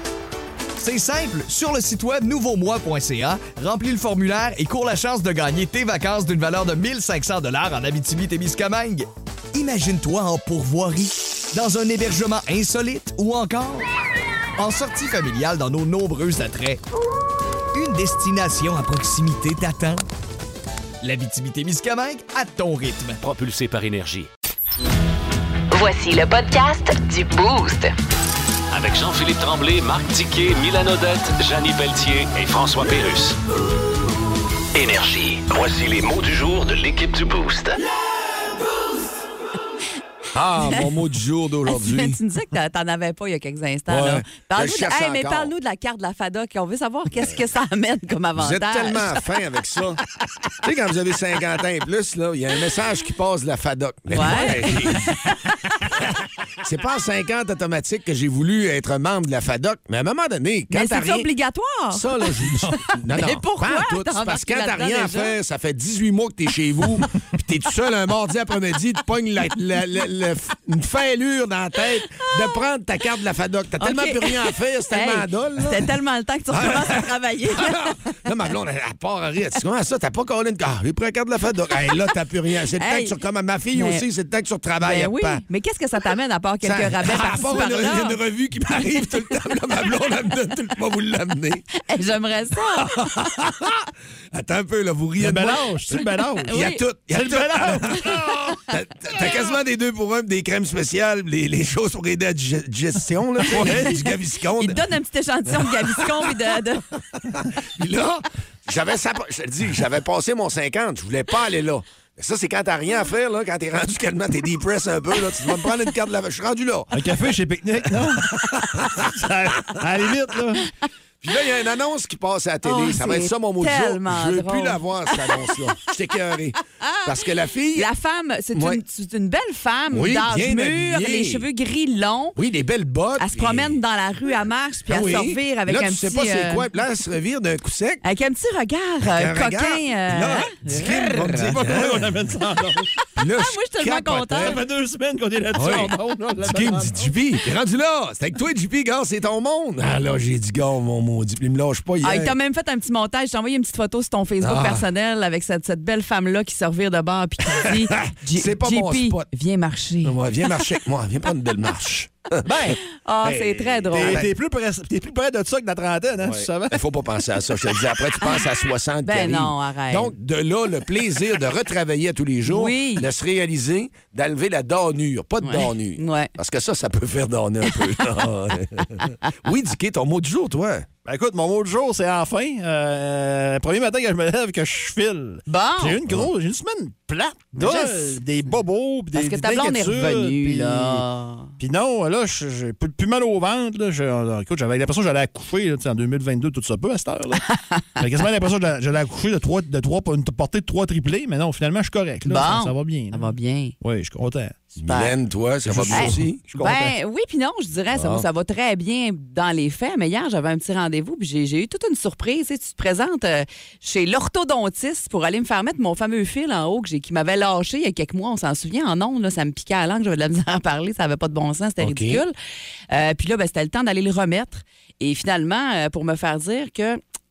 C'est simple, sur le site web nouveaumois.ca, remplis le formulaire et cours la chance de gagner tes vacances d'une valeur de 1500 dollars en Abitibi-Témiscamingue. Imagine-toi en pourvoirie, dans un hébergement insolite ou encore en sortie familiale dans nos nombreux attraits. Une destination à proximité t'attend. L'Abitibi-Témiscamingue à ton rythme. propulsé par énergie. Voici le podcast du Boost. Avec Jean-Philippe Tremblay, Marc Tiquet, Milan Odette, Janine Pelletier et François Pérus. Énergie. Voici les mots du jour de l'équipe du Boost. Ah, mon mot du jour d'aujourd'hui. Ah, tu nous disais que t'en- t'en avais pas il y a quelques instants. Ouais. là. Je Parle-nous de, cherche Hey, mais encore. parle-nous de la carte de la FADOC. On veut savoir qu'est-ce que ça amène comme Vous avantage. êtes tellement fin avec ça. tu sais, quand vous avez 50 ans et plus, là, il y a un message qui passe de la FADOC. Mais Ouais. ouais. c'est pas en 50 automatique que j'ai voulu être membre de la FADOC, mais à un moment donné, quand Mais t'as c'est rien... obligatoire. Ça, là, je vous dis- Non, non. Mais pourquoi pas en tout. t'as C'est parce que embarqué quand t'as là-dedans rien à déjà? faire, ça fait 18 mois que t'es chez vous, puis t'es tout seul un mardi après-midi, tu pognes la- la- la- la- une fêlure dans la tête de prendre ta carte de la FADOC. T'as tellement Ok. plus rien à faire, c'est tellement Hey, dole, là. Ah. C'était tellement le temps que tu recommences à travailler. Là, ma blonde, elle, elle part à rire. Tu comment ça? T'as pas Ah, collé une carte. J'ai pris la carte de la FADOC. Hey, là, t'as plus rien. C'est le temps Hey. que tu recommences. Ma fille Mais- aussi, c'est le temps que tu Ben retravailles. oui, pas. mais qu'est-ce que ça t'amène à part quelques Ça- rabais à par-ci, part une, par-là? une revue qui m'arrive tout le temps. Là, ma blonde, elle me donne tout le temps. vous l'amener. Hey, J'aimerais Ah, ça. Attends un peu, là, vous riez Le de moi. mélange, c'est le mélange. Il y a Oui. tout. Il y a tout. T'as- t'as- T'as quasiment des deux pour un, puis des crèmes spéciales, puis les, les choses pour aider à la dig- digestion, là, pour elle, du gaviscon. Il te donne un petit échantillon de Gaviscon et de, de- Puis là, j'avais ça. Je te dis, j'avais passé mon 50. Je voulais pas aller là. Mais ça, c'est quand t'as rien à faire, là, quand t'es rendu calmement, t'es depress un peu, là, tu vas me prendre une carte de la... Je suis rendu là. Un café chez Picnic, non? Ça- à la limite, là. Puis là, il y a une annonce qui passe à la télé. Oh, ça va être c'est ça, mon mot de jour. tellement Je veux drôle. plus la voir, cette annonce-là. Je t'ai écœuré. Parce que la fille... La femme, c'est Ouais. une, c'est une belle femme Oui, d'âge bien mûr, habillée. les cheveux gris longs. Oui, des belles bottes. Elle se puis- promène dans la rue, elle marche, puis Ah elle oui. se revire avec là, un tu petit... sais pas c'est euh, quoi. Puis Là, elle se revire d'un coup sec. Avec un petit regard euh, Un regard. coquin. euh, Là, hein? Dicky va me dire- Pas pourquoi on amène ça en ondes. Puis là, Ah, moi, je suis tellement capotais. contente. Ça fait deux semaines qu'on est là-dessus Oui. en ondes, là, on Dicky l'amène me en dit, JP, t'es rendu là. C'est avec toi, JP, gars, c'est ton monde. Ah là, j'ai dit, gars, mon maudit. Puis il me lâche pas hier. Ah, il t'a même fait un petit montage. Je t'ai envoyé une petite photo sur ton Facebook Ah. personnel avec cette, cette belle femme-là qui se revire de bord puis qui dit J- C'est pas mon JP, spot. viens marcher. Ouais, viens marcher avec moi. Viens prendre une belle marche. Ben, Ah, Hey, c'est très drôle. T'es- T'es plus, près- t'es plus près de ça que de la trentaine, hein, tu savais? il faut pas penser à ça. Je te le dis, après, tu penses à 60 Ben qui arrivent. non, arrête. Donc, de là, le plaisir de retravailler à tous les jours, Oui. de se réaliser, d'enlever la dornure. Pas de dornure. Ouais. Parce que ça, ça peut faire donner un peu. oui, Dicky, ton mot du jour, toi. Ben, écoute, mon mot du jour, c'est enfin. Euh, premier matin que je me lève, que je file. Bon. J'ai eu une grosse, j'ai eu une semaine plate. Yes. Là, des bobos, pis des Parce que ta des blonde est inquiétudes, revenue, pis- là. Puis non, là, je- j'ai plus, plus mal au ventre. Là. Je- alors, écoute, j'avais l'impression que j'allais accoucher là, tu sais, en 2022, tout ça peu à cette heure-là. J'avais quasiment l'impression que j'allais- j'allais accoucher de trois, de trois, une portée de trois triplés, mais non, finalement, je suis correct. là. Bon. Ça, ça va bien. Ça va bien. Oui, je suis content. Mylène, toi, ça va bien Hey. aussi? Je suis content. Ah. Ben oui, puis non, je dirais, ça, va- ça va très bien dans les faits, mais hier, j'avais un petit rendez-vous, puis j'ai- j'ai eu toute une surprise. Tu, sais, tu te présentes euh, chez l'orthodontiste pour aller me faire mettre mon fameux fil en haut que j'ai- qui m'avait lâché il y a quelques mois, on s'en souvient, en ondes, là, ça me piquait à la langue, j'avais de la misère à parler, ça avait pas de bon sens, c'était OK. ridicule. Euh, puis là, ben, c'était le temps d'aller le remettre. Et finalement, euh, pour me faire dire que